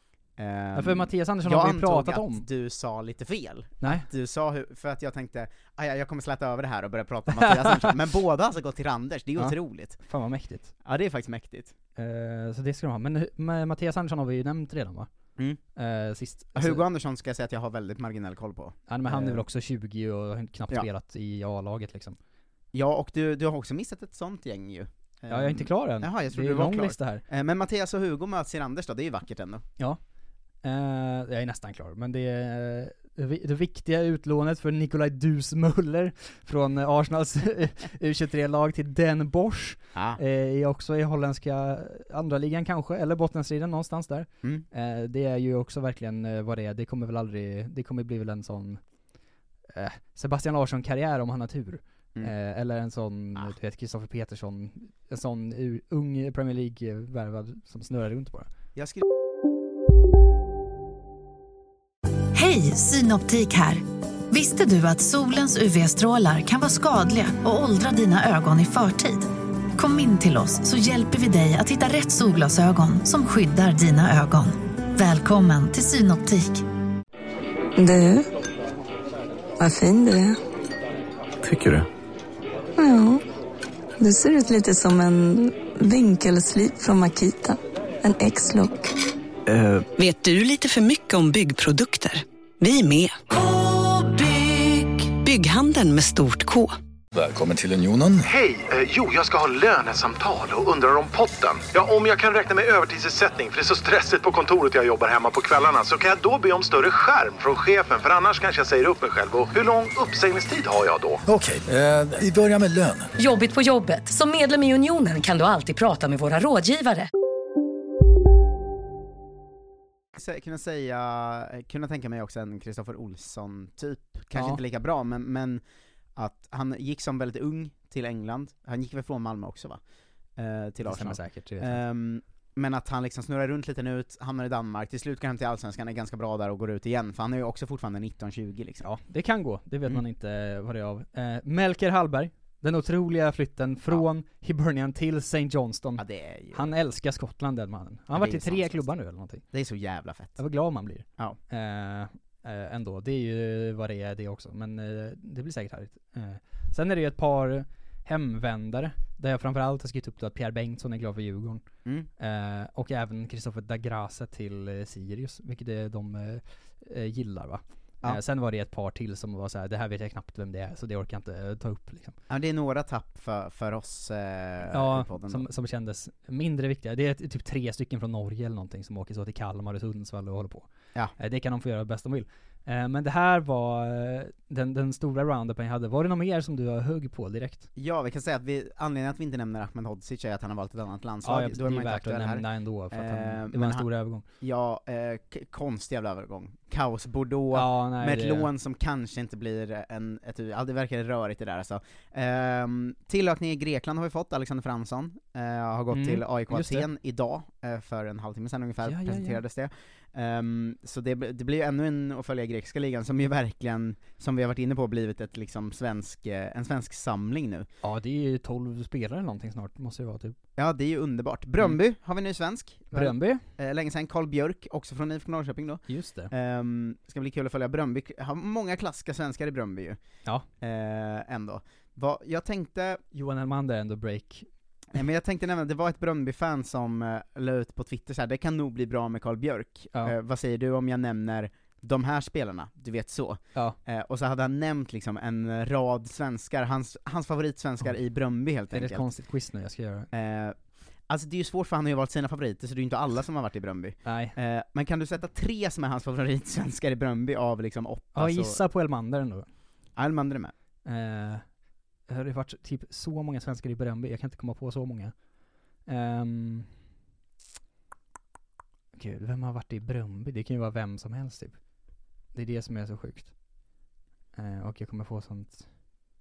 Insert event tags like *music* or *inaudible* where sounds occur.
ehm, Ja, för Mattias Andersson jag har vi antog pratat att om. du sa lite fel. Nej. Du sa, hu- för att jag tänkte, "Aj, jag kommer släta över det här och börja prata om Mattias Andersson, *laughs* men båda har alltså gått till Randers, det är ju Ja. otroligt. Fan vad mäktigt. Ja det är faktiskt mäktigt. Eh, så det ska de ha. Men med Mattias Andersson har vi ju nämnt redan va? Mm. Eh, sist. Alltså, Hugo Andersson ska jag säga att jag har väldigt marginell koll på. ja, men han är eh, väl också 20 och har knappt ja. spelat i A-laget liksom. Ja, och du, du har också missat ett sånt gäng ju. Ja, jag är inte klar än. Jaha, jag det trodde är du var lång klar. lista här. Eh, Men Mattias och Hugo möts i Randers då, det är ju vackert ändå. Ja. Eh, jag är nästan klar, men det är det vi- det viktiga utlånet för Nikolaj Dusmuller från eh, Arsenals *laughs* U23-lag till Den Bosch, Ah. eh, är också i holländska andra ligan kanske, eller bottenstriden någonstans där. Mm. Eh, det är ju också verkligen eh, vad det är, det kommer väl aldrig, det kommer bli väl en sån eh, Sebastian Larsson-karriär om han har tur. Mm. Eh, eller en sån, Ah. du vet, Kristoffer Petersson, en sån ung Premier League-värvad som snurrar runt bara. Hej, Synoptik här. Visste du att solens UV-strålar kan vara skadliga och åldra dina ögon i förtid? Kom in till oss så hjälper vi dig att hitta rätt solglasögon som skyddar dina ögon. Välkommen till Synoptik. Du, vad fin du är. Tycker du? Ja, du ser ut lite som en vinkelslip från Makita. En X-look. Eh, Vet du lite för mycket om byggprodukter? Vi är med. Bygghandeln med stort K. Välkommen till Unionen. Hej! Eh, jo, jag ska ha lönesamtal och undrar om potten. Ja, om jag kan räkna med övertidsersättning för det är så stressigt på kontoret jag jobbar hemma på kvällarna så kan jag då be om större skärm från chefen för annars kanske jag säger upp mig själv. Och hur lång uppsägningstid har jag då? Okej, eh, vi börjar med lön. Jobbigt på jobbet. Som medlem i Unionen kan du alltid prata med våra rådgivare. Kunna säga, eh, kunna tänka mig också en Kristoffer Olsson-typ, kanske Ja. inte lika bra, men, men att han gick som väldigt ung till England, han gick väl från Malmö också va? Eh, till Arsenal. säkert, det. Ehm, men att han liksom snurrar runt lite nu, hamnar i Danmark, till slut går han till Allsvenskan, är ganska bra där och går ut igen, för han är ju också fortfarande 19-20 liksom. Ja, det kan gå, det vet Mm. man inte vad det är av. Eh, Melker Hallberg, den otroliga flytten från Hibernian till St. Johnston. Ja, ju... Han älskar Skottland den mannen. Han Ja, har varit i tre klubbar nu eller någonting. Det är så jävla fett. Jag var glad man blir. Ja. Eh, eh, ändå, det är ju vad det är det också, men eh, det blir säkert härligt. Eh, sen är det ju ett par hemvändare, där jag framförallt har skrivit upp då att Pierre Bengtsson är glad för Djurgården. Mm. Eh, och även Kristoffer Dagrasa till eh, Sirius, vilket är de gillar va. Ja. Eh, sen var det ett par till som var så här: det här vet jag knappt vem det är, så det orkar jag inte eh, ta upp liksom. Ja, det är några tapp för, för oss eh, Ja, som, som kändes mindre viktiga. Det är typ tre stycken från Norge eller någonting som åker så till Kalmar och Sundsvall och håller på. Ja. Eh, Det kan de få göra bäst de vill. Men det här var den, den stora roundupen jag hade. Var det något mer som du har hugg på direkt? Ja, vi kan säga att vi, anledningen att vi inte nämner Ahmed Hodzic är att han har valt ett annat landslag, Ja, ja, det är värt att aktuell här. nämna ändå, för att han- Eh, det var en han- stor övergång. Ja, eh, konstig jävla övergång. Kaos Bordeaux, Ja, nej, med ett det- lån som kanske inte blir en, ett, ja det verkar rörigt det där alltså. Ehm, tillökning i Grekland har vi fått, Alexander Fransson, eh, har gått Mm, till AIK. Aten idag, eh, för en halvtimme sedan ungefär Ja, presenterades det. Ehm, så det, blir- det blir ju ännu en att följa grekiska ligan, som ju verkligen, som vi har varit inne på, blivit ett liksom svensk, eh, en svensk samling nu. Ja, det är ju 12 spelare någonting snart, måste det vara typ. Ja, det är ju underbart. Bröndby har vi ny svensk. Bröndby. Eh, länge sedan, Karl Björk, också från IFK Norrköping då. Just det. Ehm, ska bli kul att följa Bröndby, har många klassiska svenskar i Bröndby ju. Ja. Eh, ändå. Va, jag tänkte, Johan Elmander är ändå break. nej, men jag tänkte nämna, det var ett Bröndby-fan som eh, la ut på Twitter så här, det kan nog bli bra med Karl Björk. Ja. Eh, vad säger du om jag nämner de här spelarna, du vet så. Ja. Eh, och så hade han nämnt liksom en rad svenskar, hans, hans favoritsvenskar i Bröndby helt Det är ett enkelt. konstigt quiz nu jag ska göra. Eh, alltså det är ju svårt för han har ju valt sina favoriter, så det är ju inte alla som har varit i Bröndby. Nej. Eh, men kan du sätta tre som är hans favoritsvenskar i Bröndby av liksom åtta? Ja, så- gissa på Elmander ändå. Elmander är med. Eh, det har varit typ så många svenskar i Bröndby, jag kan inte komma på så många. Um, gud, vem har varit i Bröndby? Det kan ju vara vem som helst typ. Det är det som är så sjukt. Eh, och jag kommer få sånt